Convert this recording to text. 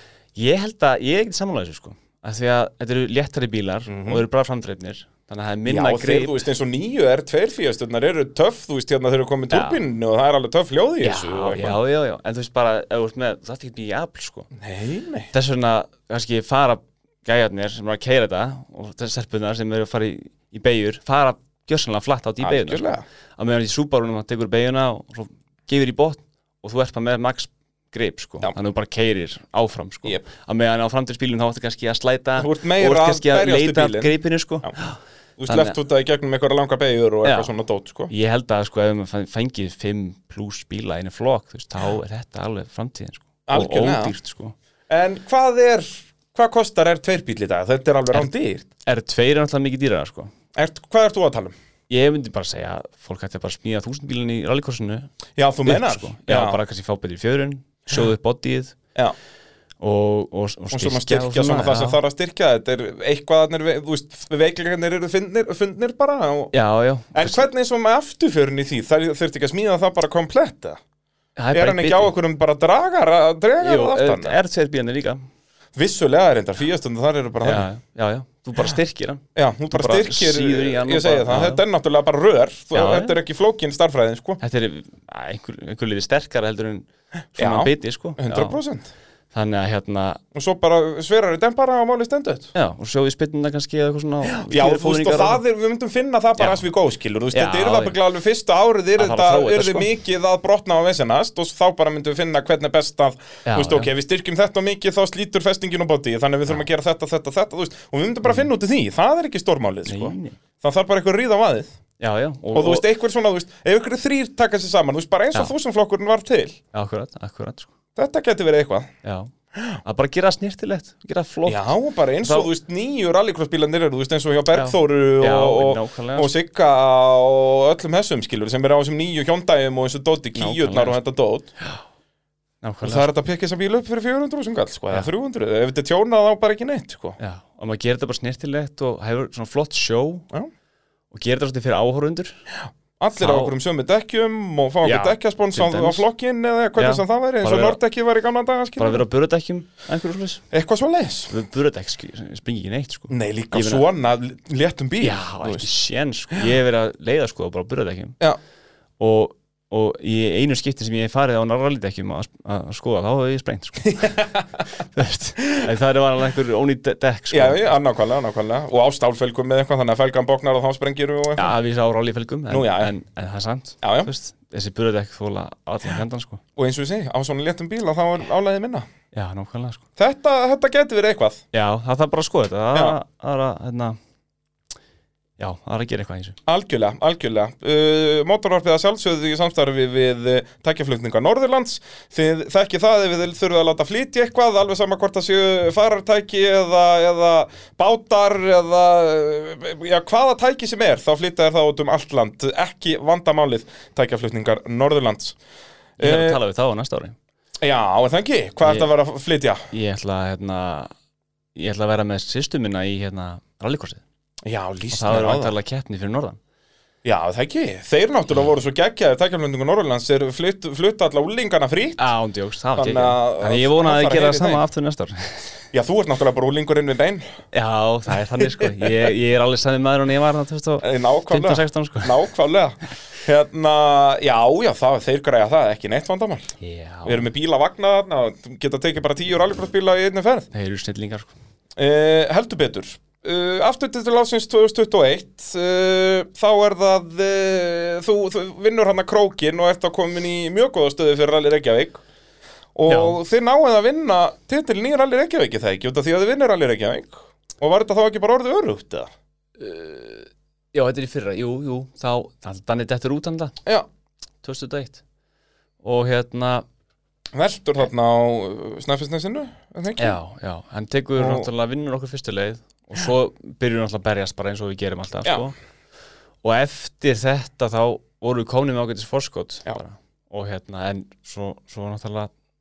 ég held að, ég er ekkert sammála þessu sko. að því að þetta eru léttari bílar og eru bara framdreifnir þannig að það er Mhm. já minna og þeir, greip þú veist, eins og nýju er tveir fíastunnar eru töff, þú veist, hérna þeir eru komið Já. turbinni og það er alveg töff hljóð í já, þessu og já, eitthvað. já, já, en þú veist bara ef þú veist með, það er ekki mikið afl sko. Nei, nei, þess vegna kannski fara gæjarnir sem eru að keira þetta og þessar serpunar sem eru að fara í, í beigur fara gjörsanlega flatt átt í beiguna sko. algjörlega að meðan í súbarunum það tekur beiguna og svo gefur í botn og þú ert bara með max grip sko, Já. þannig að þú bara keirir áfram sko, Jep. að meðan á framtíðsbílun þá ertu kannski að slæta Þú ert meira og ert kannski að að berjast við leita að bílinn. gripinu sko. Já. Þú veist, Þannig- left út í gegnum eitthvað langa beigur og eitthvað Já. svona dót, sko ég held að sko, ef maður fæ- fengið 5 pluss bíla í einu flokk, þú veist, þá er þetta alveg framtíðin sko, og Algjörlega. ódýrt sko. En hvað er, hvað kostar er tveir bíl í dag? Þetta er alveg rándýrt. R2 er náttúrulega mikið dýrara sko. Er, hvað ert þú að tala um? ég myndi bara segja að fólk ætti bara að smíða þúsundbílun í rallikorsinu Já, þú meinar. sko. Já, já, bara kannski fá betri fjörun sjóðu upp bodyið já. og, og, Og og, svona styrkja svona það já. sem þarf að styrkja. Þetta er eitthvað að nýr, þú veist, veiklingarnir eru fundnir, fundnir bara. Og, Já, já en hvernig eins og með afturfjörun í því? Það þurfti ekki að smíða það bara kompletta. það Er hann ekki á okkur um bara dragara, dragara að aftan? aftan? Jú, R2 bílarnir líka Vissulega er reyndar, fíastundu þar eru bara já, það. já, já, þú bara styrkir hann Já, hún bara, bara styrkir, síður í hann og ég segi bara- það, já. þetta er náttúrulega bara rör, þú, Já, já. þetta er ekki flókin starfræðin, sko, Þetta er að, einhver, einhver liði sterkara heldur en Já, svona biti, sko Já. 100%. Þannig að hérna, og svo bara sverari dempara og máli stendur já, og sjóðu spinnuna kannski eða eitthvað svona Já, þú veist, og það er, við myndum finna það bara Já. as við góð, skilur, þú veist, Já, þetta eru já. það bygglega alveg fyrsta árið, eru þarf að þetta, þróa þetta, eru þið sko. mikið að brotna á vesenast og þá bara myndum við finna hvernig er best að, Já, þú veist, já. ok, við styrkjum þetta mikið þá slítur festingin og bóti, þannig að við þurfum að gera þetta, þetta, þetta, þú veist, og við myndum bara finna út í því, það er ekki stórmálið, sko, Mm. Nei, nei. það þarf bara eitthvað að ríða á aðið Já, já, og þú veist, eitthvað svona, þú veist, ef ykkur þrýr taka sér saman, þú veist, bara eins og Já. þúsundflokkurinn var til, Akkurat, akkurat, sko þetta geti verið eitthvað. Já, að bara gera snirtilegt, gera flott Já, bara eins og Þá- þú veist nýju rallycrossbílandir eru, þú veist eins og hjá Bergþóru Já, og, og, nákvæmlega. og Sigga og öllum þessum skilur sem eru á þessum nýju hjóndægjum og eins og dóti kíurnar og Nákvæmlega. þetta dót og það Nákvæmlega er þetta að pekja þessa bíl upp fyrir 400 sem gall sko, eða 300, ef þetta er tjónað þá bara ekki neitt sko. Já, og maður gerir þetta bara snirtilegt og hefur svona flott sjó Já. og gerir þetta svona fyrir áhorundur Allir á Þá- okkur um sömu dekkjum og fá Já, okkur dekkjaspons á, til á dæmis. flokkin eða Já. hvernig sem það væri eins Bara og vera- Nordekkið var í gamla daga bara skilur vera á burðadekkjum einhverjum slis eitthvað svo leis Burðadekk sk- springi ekki neitt sko Nei, líka Ég meina- svona léttum bíl Já, þú ekki veist. sén sko Ég hef verið að leiða sko bara á burðadekkjum Já, og, og í einu skipti sem ég hef farið á narralidekkjum að, að skoða þá hef ég sprengt sko Þú veist, en það er alveg einhver ónýtt de- dekk sko já, já, nákvæmlega, nákvæmlega Og á stálfelgum með eitthvað, þannig að felgan bóknar og þá sprengir og eitthvað Já, við sá rallyfelgum en, Nú, já, já. en, en það er sant Já, já. Þú veist, Þessi burðadekk þóla allan hendan sko og eins og ég segi, á svona léttum bíla þá er álæðið minna. Já, nákvæmlega sko Þetta, þetta geti verið eitthvað. Já, það þarf bara að skoða þetta Það Já. það er að, hérna Já, það er að gera eitthvað í þessu Algjörlega, algjörlega. Uh, Mótorvarpið að sjálfsögðu í samstarfi við uh, tækjaflutninga Norðurlands. Þið þekki það ef þið þurfið að láta flýti eitthvað, alveg sama hvort það séu farartæki eða, eða bátar eða uh, já, hvaða tæki sem er, þá flýta þér það út um allt land. Ekki vandamálið tækjaflutningar Norðurlands. Ég er Eh, að tala við þá á næsta ári Já, er það ekki? Hvað Ég- ert að vera að flytja? Ég ætla að, hérna, ég ætla að vera með sýstu minna í hérna rallikorsið Já, og lýst mér það verður á það. vantarlega keppni fyrir norðan Já, það ekki. Þeir náttúrulega voru svo geggjaði tækjaflendingu Norrlands, þeir flutt, flutt alla úlingana frýtt. ándjóks, það var ekki Þannig að- þannig ég vona að fara að ég heyri gera það sama þeim. aftur næsta ár Já, þú ert náttúrulega bara úlingurinn við bein. Já, það er þannig sko Ég, ég er alveg sami maður en ég var Eh, þarna Nákvæmlega. 15-16 sko Nákvæmlega. Hérna, já, já, það, þeir græja það, ekki neitt vandamál. Við Já, erum með bílavagna þarna og geta tekið bara tíu rallycrossbíla í einni ferð. þeir eru snillingar sko Uh, heldur betur uh, Aftur til ásins 2021 uh, Þá er það uh, þú, þú vinnur hann að krókin og ert að komin í mjög góða stöðu fyrir Rally Reykjavík og Já. þið náið að vinna titilin í Rally Reykjavík er það ekki út af því að þið vinnur Rally Reykjavík og var þetta þá ekki bara orðið örugt eða? Já, þetta er í fyrra, jú, jú Þá, þannig dannið þetta er út hann það, Já, 2001 Og hérna, veldur þarna á eh, Snæfisnesinu já, já Hann tekur Og- náttúrulega vinnur okkur fyrstu leið Og svo byrjum við náttúrulega að berjast bara eins og við gerum alltaf Já. sko Og eftir þetta þá voru við komin með ágætis forskot Já. bara. Og hérna, en svo, svo náttúrulega